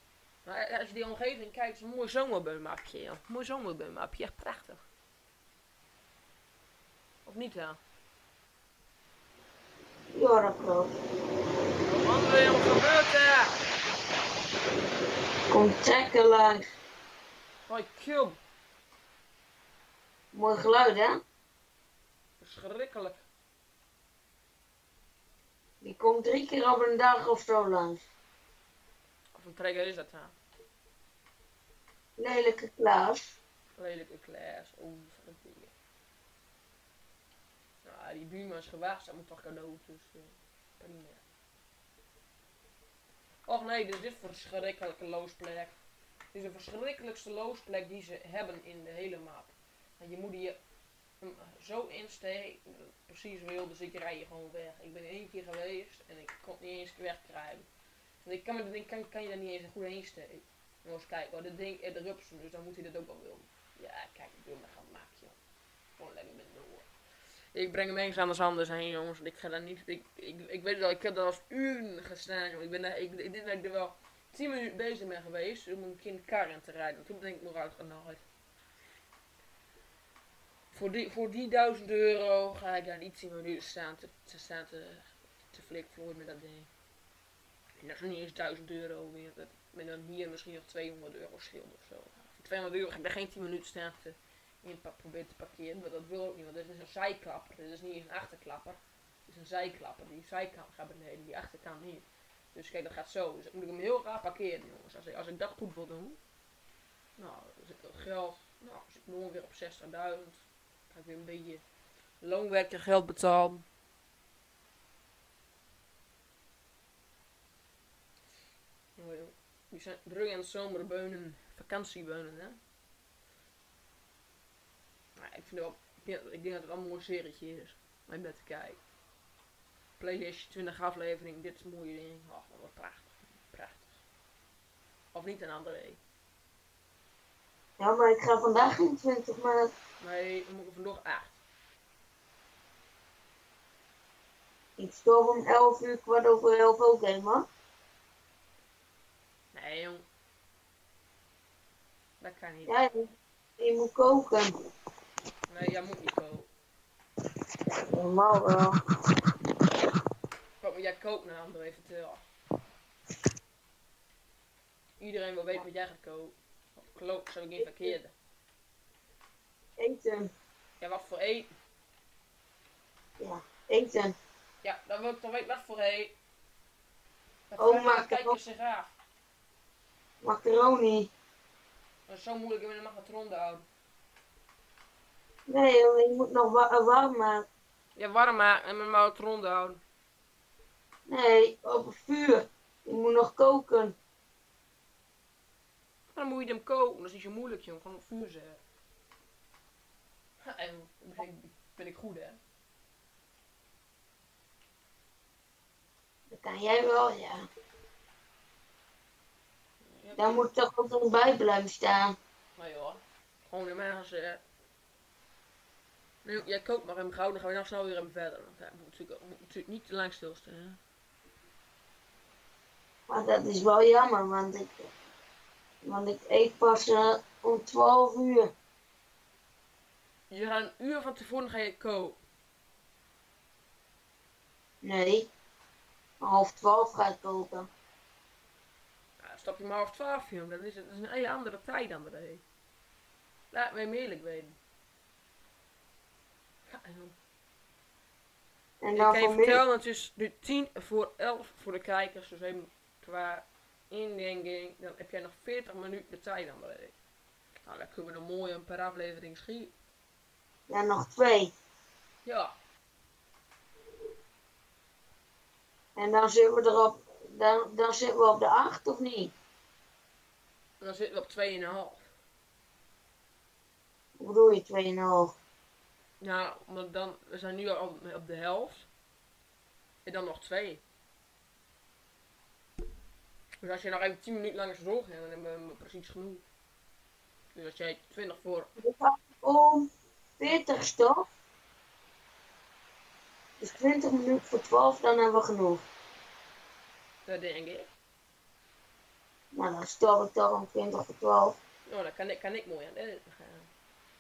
Maar als je die omgeving kijkt, is een mooi zomerbeumapje, joh. Mooi zomerbeumapje, echt prachtig. Of niet, hè? Ja, dat klopt. Wat wat gebeurt er? Komt trekken langs. Hoi, Cube. Mooi geluid, hè? Verschrikkelijk. Die komt drie keer op een dag of zo langs. Of een trekker is dat, hè? Lelijke Klaas. Lelijke Klaas. Oeh, ding. Nou, die buurman is gewaagd, dat moet toch cadeau, dus prima. Och nee, dit is dit verschrikkelijke loosplek. Dit is de verschrikkelijkste loosplek die ze hebben in de hele map. En je moet hier hem zo insteken, precies wil, dus ik rij je gewoon weg. Ik ben één keer geweest en ik kon het niet eens wegkrijgen. En ik kan, me, kan, kan je daar niet eens goed heen steken. Jongens, kijk, oh, dit ding er rupsen, dus dan moet hij dat ook wel willen. Ja, kijk, ik wil me gaan maken, joh. Gewoon lekker met door. Ik breng hem eens aan de Sanders heen, jongens. Ik ga daar niet. Ik, ik, ik weet wel, ik heb daar als uren gestaan, jongen. Ik ben daar, ik, denk dat ik er wel 10 minuten bezig ben geweest om een kind kar in te rijden. Toen ben ik me uitgenaaid. Voor die, voor die 1000 euro ga ik daar niet 10 minuten staan te, te staan te, te flikvlooien met dat ding. En dat is niet eens 1000 euro weer. Dat, met dan hier misschien nog 200 euro scheelt of zo. Voor 200 euro ga ik daar geen 10 minuten staan te in proberen te parkeren, maar dat wil ook niet, want dit is een zijklapper. Dit is niet een achterklapper. Het is een zijklapper. Die zijkant gaat beneden, die achterkant niet. Dus kijk, dat gaat zo. Dus dan moet ik hem heel raar parkeren, jongens. Als ik, als ik dat goed wil doen. Nou, dan zit geld. Nou, als ik nu weer op 60.000. Ga ik weer een beetje loonwerker geld betalen. Die zijn druk aan het zomerbeunen, vakantiebeunen, hè. Maar ik vind het wel, ik denk, ik denk dat het wel een mooi serietje is. Om even te kijken. Playlist 20 aflevering, dit is een mooie ding. Oh, wat prachtig. Prachtig. Of niet een andere. Ja, maar ik ga vandaag geen 20 maart. Nee, dan moet ik vandaag 8. Ik stop om 11 uur, kwart over 11 ook helemaal. Nee, jong. Dat kan niet. Ja, je, moet koken. Nee, jij moet niet koken. Normaal wel. Wat moet jij kookt nou, André? Vertel. Iedereen wil weten wat jij gaat koken. Of kloot, zo geen verkeerde. Eten. Ja, wat voor eten? Ja, eten. Ja, dan wil ik toch weten wat voor eten. Oh, de kijkers zich af. Macaroni. Dat is zo moeilijk om in de magnetron te houden. Nee, je moet nog wa warm maken. Ja, warm maken en met een magnetron te houden. Nee, op het vuur. Je moet nog koken. Dan moet je hem koken, dat is niet zo moeilijk, joh. Gewoon op vuur zetten. En dan ben ik, ben ik goed, hè? Dat kan jij wel, ja. Daar moet toch ook nog bij blijven staan. Maar joh, gewoon in mij gezet. Nu, jij kookt maar hem gauw, dan gaan we dan snel weer even verder. Want hij moet natuurlijk, moet natuurlijk niet te lang stilstaan. Maar dat is wel jammer, want ik, want ik eet pas eh, om 12 uur. Je gaat een uur van tevoren ga je koken. Nee, half 12 ga ik koken. Stap je maar half twaalf, joh. Dat is, dat is een hele andere tijd dan de Laat mij eerlijk weten. Ja, en dan- En Ik vertellen, het is nu tien voor elf voor de kijkers. Dus even qua indenking, dan heb jij nog 40 minuten de tijd aan de Nou, dan kunnen we een mooie een per aflevering schieten. ja, nog twee. Ja, En dan zitten we erop, dan, dan zitten we op de 8 of niet? dan zitten we op 2,5. Hoe bedoel je 2,5? Ja, maar dan, we zijn nu al op, op de helft. En dan nog twee. Dus als je nog even 10 minuten langer zo doorgaat, dan hebben we precies genoeg. Dus als jij 20 voor. Om 40 stop. Dus 20 minuten voor 12, dan hebben we genoeg. Dat denk ik. Nou, dan stop ik toch om 20 voor 12. Nou, dan kan ik, kan ik mooi aan dit gaan.